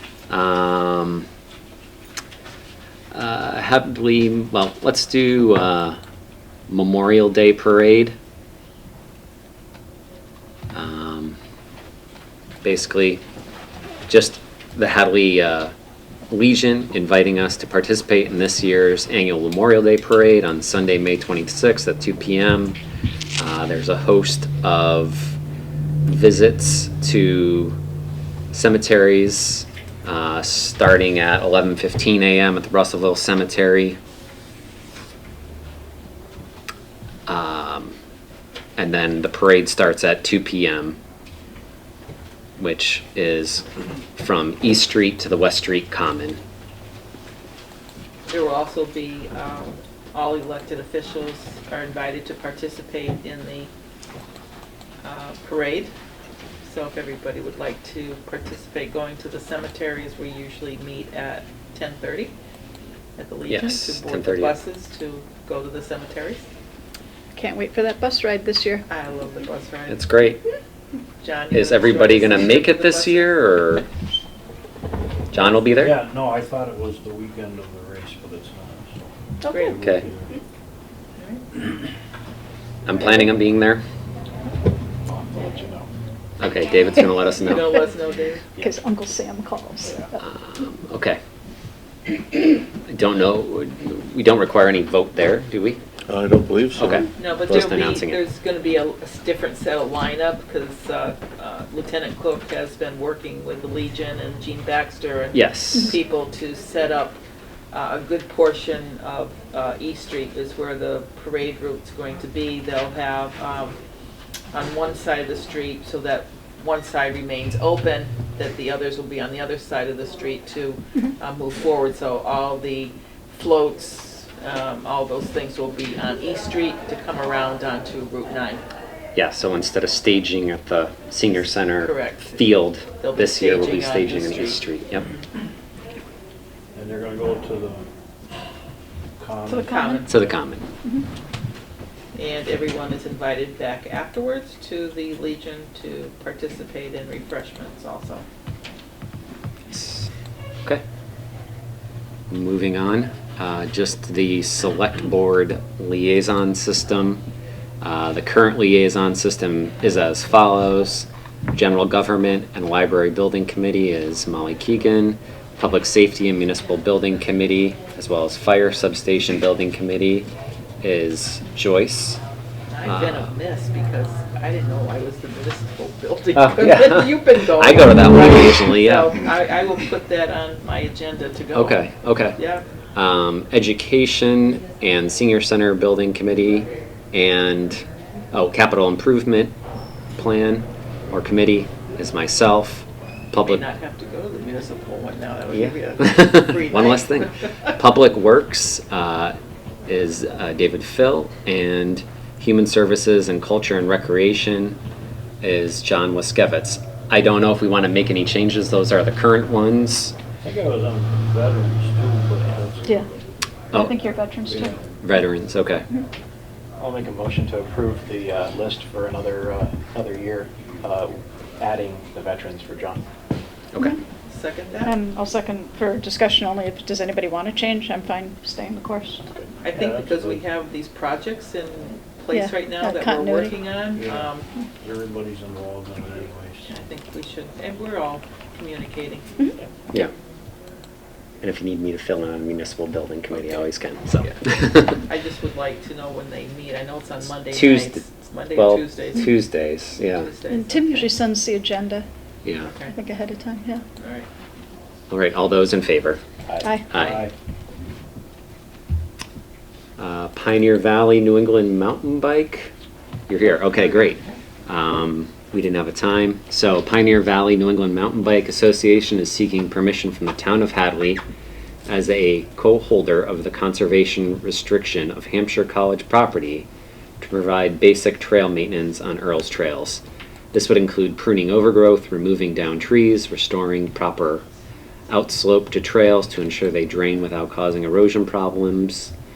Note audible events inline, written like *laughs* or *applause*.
um, uh, have we, well, let's do uh, Memorial Day Parade. Um, Basically, just the Hadley uh, Legion inviting us to participate in this year's annual Memorial Day Parade on Sunday, May 26th at 2 PM. Uh, There's a host of visits to cemeteries, uh, starting at 11:15 a.m. at the Russellville Cemetery. Um, And then the parade starts at 2 p.m., which is from East Street to the West Street Common. There will also be, um, all elected officials are invited to participate in the uh, parade. So if everybody would like to participate, going to the cemeteries, we usually meet at 10:30 at the Legion. Yes, To board the 10:30. buses to go to the cemeteries. Can't wait for that bus ride this year. I love the bus ride. That's great. John, you Is wanna everybody join going us to for make it the this bus- year, or John will be there? Yeah, no, I thought it was the weekend of the race, but it's not. Oh, Great. so. Okay. I'm planning on being there. I'll let you know. Okay, David's going to let us *laughs* You know, know. let us know, Dave. Because Uncle Sam calls. Yeah. Um, Okay. I don't know, we don't require any vote there, do we? I don't believe so. Okay. No, but Just there'll be, announcing it. there's going to be a a different set of lineup because Lieutenant Cook has been working with the Legion and Gene Baxter and Yes. people to set up uh, a good portion of uh, E Street is where the parade route's going to be. They'll have um, on one side of the street so that one side remains open, that the others will be on the other side of the street to Mm-hmm. uh, move forward. So all the floats, um, all those things will be on E Street to come around onto Route 9. Mm-hmm. Yeah, so instead of staging at the senior center. Correct. Field, They'll be this year we'll be staging on staging the in the street. street. Yep. And they're gonna go to the To the common. common. To the common. And everyone is invited back afterwards to the Legion to participate in refreshments also. Okay. Moving on, uh, just the select board liaison system. Uh, The current liaison system is as follows. General Government and Library Building Committee is Molly Keegan. Public Safety and Municipal Building Committee, as well as Fire Substation Building Committee, is Joyce. I've been Ah. amiss because I didn't know I was the municipal *laughs* building. Oh, yeah. You've been going. I go to that one occasionally, yeah. So I, I will put that on my agenda to go. Okay, okay. Yeah, um, Education and Senior Center Building Committee and, oh, Capital Improvement Plan or Committee is myself. may Public, not have to go to the municipal one now, that would give you a free yeah. *laughs* One less thing. night. *laughs* Public Works uh, is uh, David Phil and Human Services and Culture and Recreation is John Waskevitz. I don't know if we want to make any changes. Those are the current ones. I think I was on veterans too, but that's. Yeah. I Oh. think you're veterans too. Veterans, okay. I'll make a motion to approve the uh, list for another, uh, another year, uh, adding the veterans for John. Mm-hmm. Okay. Second that. And I'll second for discussion only if, does anybody want to change? I'm fine staying the course. I think Yeah, because we absolutely. have these projects in place Yeah, right now uh, that we're continuity. working on, Yeah. um, Everybody's involved in it I anyways. think we should, and we're all communicating. Hmm? Yeah. And if you need me to fill in on municipal building committee, I always can, so. I just would like to know when they meet. I know it's on Monday nights. Tuesday- It's *laughs* Monday, well, or Tuesdays. Tuesdays, yeah, Tuesdays, And Tim okay. usually sends the agenda, yeah. I Okay, think ahead of time, yeah. all right. All right, all those in favor? Aye. Aye. Uh, Pioneer Valley New England Mountain Bike. You're here. Okay, great. Um, we didn't have a time. So, Pioneer Valley New England Mountain Bike Association is seeking permission from the town of Hadley as a co holder of the conservation restriction of Hampshire College property to provide basic trail maintenance on Earl's Trails. This would include pruning overgrowth, removing down trees, restoring proper outslope to trails to ensure they drain without causing erosion problems,